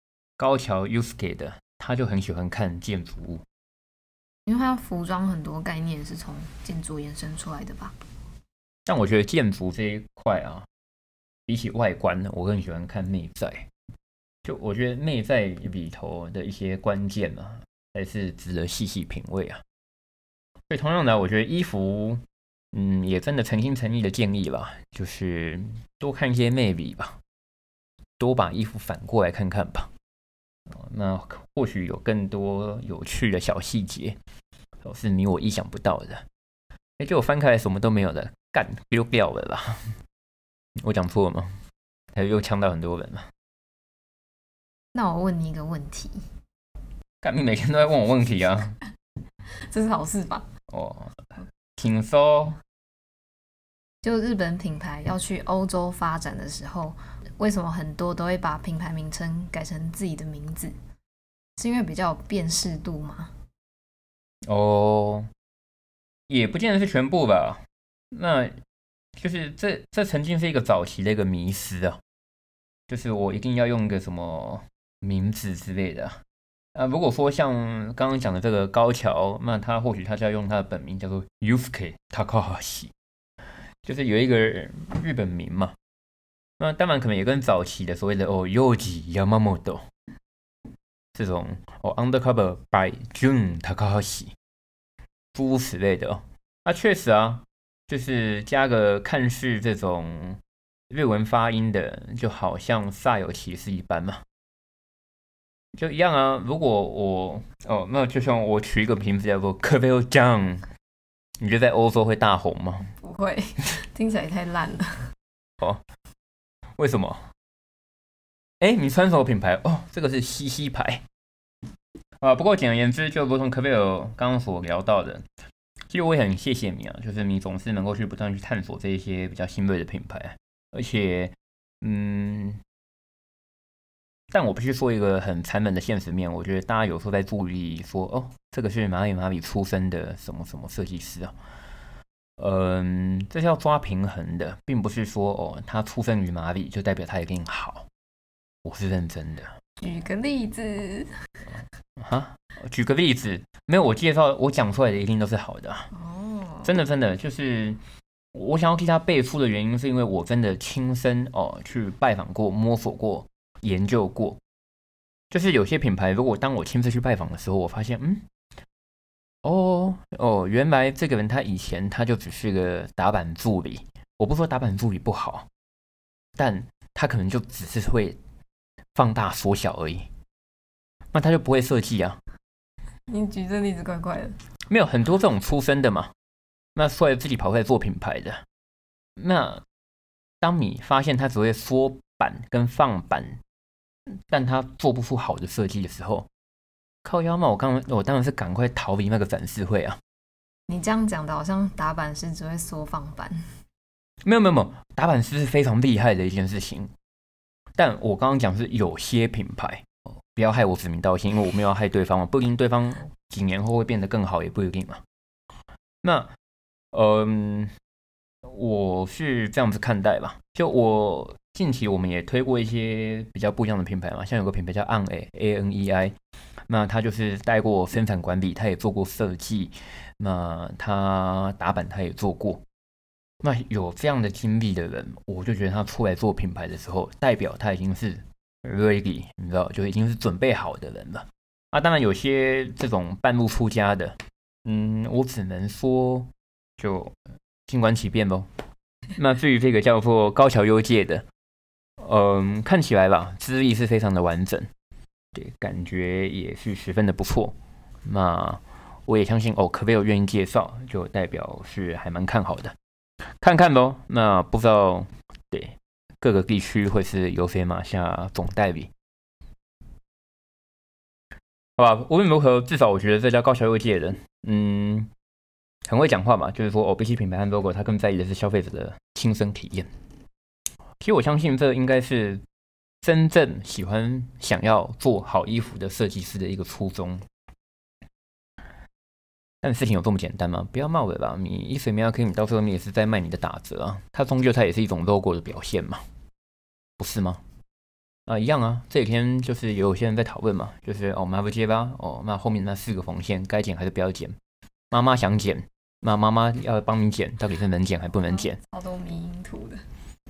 高桥 Yusuke 的，他就很喜欢看建筑物。因为他服装很多概念是从建筑延伸出来的吧？但我觉得建筑这一块啊，比起外观，我更喜欢看内在。就我觉得内在里头的一些关键啊，才是值得细细品味啊。所以同样的，我觉得衣服，嗯，也真的诚心诚意的建议吧，就是多看一些魅力吧，多把衣服反过来看看吧。那或许有更多有趣的小细节，哦，是你我意想不到的。哎，结果翻开来什么都没有了，干丢掉了啦！我讲错了吗？还有又呛到很多人了。那我问你一个问题，干你每天都在问我问题啊！这是好事吧？哦，请说。就日本品牌要去欧洲发展的时候，为什么很多都会把品牌名称改成自己的名字？是因为比较有辨识度吗？哦，也不见得是全部吧。那就是这这曾经是一个早期的一个迷失啊，就是我一定要用一个什么名字之类的啊。如果说像刚刚讲的这个高桥，那他或许他就要用他的本名叫做 Yusuke Takahashi，就是有一个日本名嘛。那当然可能也跟早期的所谓的哦 Yoji Yamamoto 这种哦 Undercover by June Takahashi 诸如此类的哦。那确实啊，就是加个看似这种日文发音的，就好像煞有其事一般嘛。就一样啊，如果我哦，那就像我取一个名字叫做 k a v e l Jang，你觉得在欧洲会大红吗？不会，听起来太烂了。哦为什么？哎，你穿什么品牌？哦，这个是西西牌。啊，不过简而言之，就如同科贝尔刚刚所聊到的，其实我也很谢谢你啊，就是你总是能够去不断去探索这一些比较新锐的品牌，而且，嗯，但我必须说一个很残忍的现实面，我觉得大家有时候在注意说，哦，这个是哪里哪里出身的什么什么设计师啊。嗯，这是要抓平衡的，并不是说哦，他出生于哪里就代表他一定好。我是认真的。举个例子，哈，举个例子，没有我介绍我讲出来的一定都是好的啊，哦，真的真的就是我想要替他背书的原因，是因为我真的亲身哦去拜访过、摸索过、研究过。就是有些品牌，如果当我亲自去拜访的时候，我发现，嗯，哦哦，原来这个人他以前他就只是个打板助理。我不说打板助理不好，但他可能就只是会放大缩小而已，那他就不会设计啊。你举这例子怪怪的。没有很多这种出身的嘛，那所以自己跑出来做品牌的，那当你发现他只会缩版跟放版，但他做不出好的设计的时候，靠腰嘛，我刚我当然是赶快逃离那个展示会啊。你这样讲的好像打板师只会缩放版，没有没有没有，打板师是非常厉害的一件事情，但我刚刚讲是有些品牌，不要害我指名道姓，因为我没有要害对方嘛，不一定对方几年后会变得更好，也不一定嘛。那，嗯，我是这样子看待吧。就我近期我们也推过一些比较不一样的品牌嘛，像有个品牌叫 An A A N E I，那他就是带过生产管理，他也做过设计，那他打板他也做过。那有这样的经历的人，我就觉得他出来做品牌的时候，代表他已经是 ready，你知道，就已经是准备好的人了。啊，当然有些这种半路出家的，嗯，我只能说就静观其变喽。那至于这个叫做高桥优介的，嗯，看起来吧，资历是非常的完整，对，感觉也是十分的不错。那我也相信哦，可贝有愿意介绍，就代表是还蛮看好的。看看喽，那不知道对各个地区会是由谁拿下总代理？好吧，无论如何，至少我觉得这家高桥优介的人，嗯，很会讲话嘛。就是说，哦，比起品牌和 logo，他更在意的是消费者的亲身体验。其实我相信，这应该是真正喜欢想要做好衣服的设计师的一个初衷。但事情有这么简单吗？不要冒了吧！你一水面 OK，你到时候你也是在卖你的打折啊。它终究它也是一种 logo 的表现嘛，不是吗？啊，一样啊。这几天就是也有些人在讨论嘛，就是哦，麻不接吧？哦，那后面那四个缝线该剪还是不要剪？妈妈想剪，那妈妈要帮你剪，到底是能剪还不能剪？好多迷因图的。